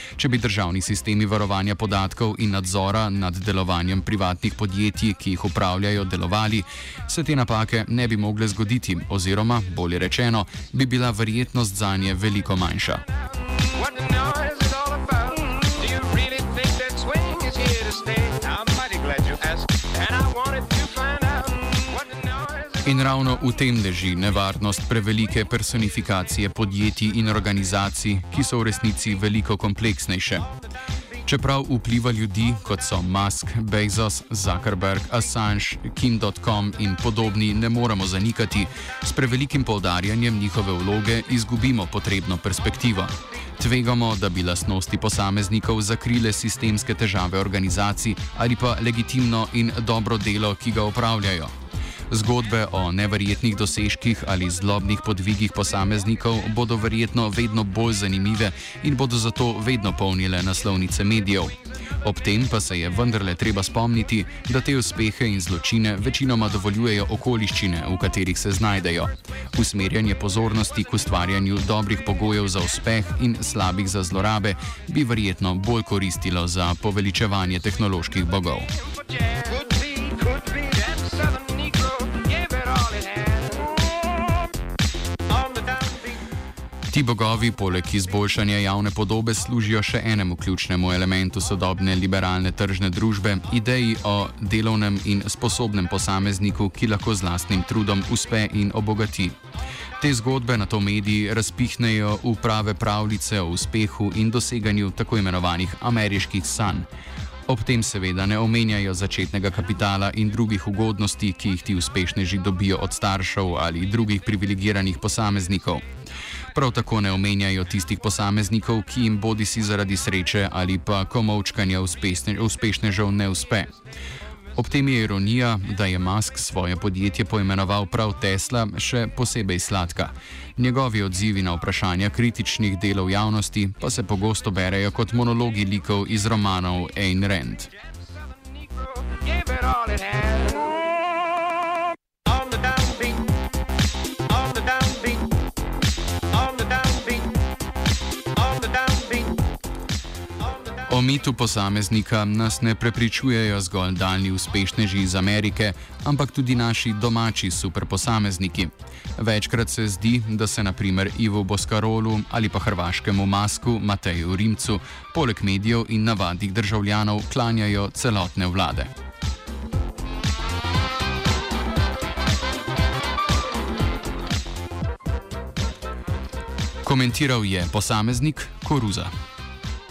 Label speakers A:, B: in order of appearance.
A: Če bi državni sistemi varovanja podatkov in nadzora nad delovanjem privatnih podjetij, ki jih upravljajo, delovali, se te napake ne bi mogle zgoditi, oziroma, bolje rečeno, bi bila verjetnost za nje veliko manjša.
B: What the
A: In ravno v tem leži nevarnost prevelike personifikacije podjetij in organizacij, ki so v resnici veliko kompleksnejše. Čeprav vpliva ljudi, kot so Musk, Bezos, Zuckerberg, Assange, Kim.com in podobni, ne moremo zanikati, s prevelikim poudarjanjem njihove vloge izgubimo potrebno perspektivo. Tvegamo, da bi lastnosti posameznikov zakrile sistemske težave organizacij ali pa legitimno in dobro delo, ki ga opravljajo. Zgodbe o neverjetnih dosežkih ali zlobnih podvigih posameznikov bodo verjetno vedno bolj zanimive in bodo zato vedno polnile naslovnice medijev. Ob tem pa se je vendarle treba spomniti, da te uspehe in zločine večinoma dovoljujejo okoliščine, v katerih se znajdejo. Usmerjanje pozornosti k ustvarjanju dobrih pogojev za uspeh in slabih za zlorabe bi verjetno bolj koristilo za poveličevanje tehnoloških bogov. Ti bogovi, poleg izboljšanja javne podobe, služijo še enemu ključnemu elementu sodobne liberalne tržne družbe - ideji o delovnem in sposobnem posamezniku, ki lahko z lastnim trudom uspe in obogati. Te zgodbe na to mediji razpihnejo v prave pravljice o uspehu in doseganju tako imenovanih ameriških sanj. Ob tem seveda ne omenjajo začetnega kapitala in drugih ugodnosti, ki jih ti uspešneži dobijo od staršev ali drugih privilegiranih posameznikov. Prav tako ne omenjajo tistih posameznikov, ki jim bodi si zaradi sreče ali pa komovčkanja uspešne, uspešnežev ne uspe. Ob tem je ironija, da je Musk svoje podjetje poimenoval prav Tesla, še posebej sladka. Njegovi odzivi na vprašanja kritičnih delov javnosti pa se pogosto berejo kot monologi likov iz romanov Ayn Rand.
B: Gave it all it had.
A: O mitu posameznika nas ne prepričujejo zgolj daljni uspešneži iz Amerike, ampak tudi naši domači superposamezniki. Večkrat se zdi, da se naprimer Ivo Boskarolu ali pa hrvaškemu Masku Mateju Rimcu, poleg medijev in navadnih državljanov, klanjajo celotne vlade. Komentiral je posameznik Koruza.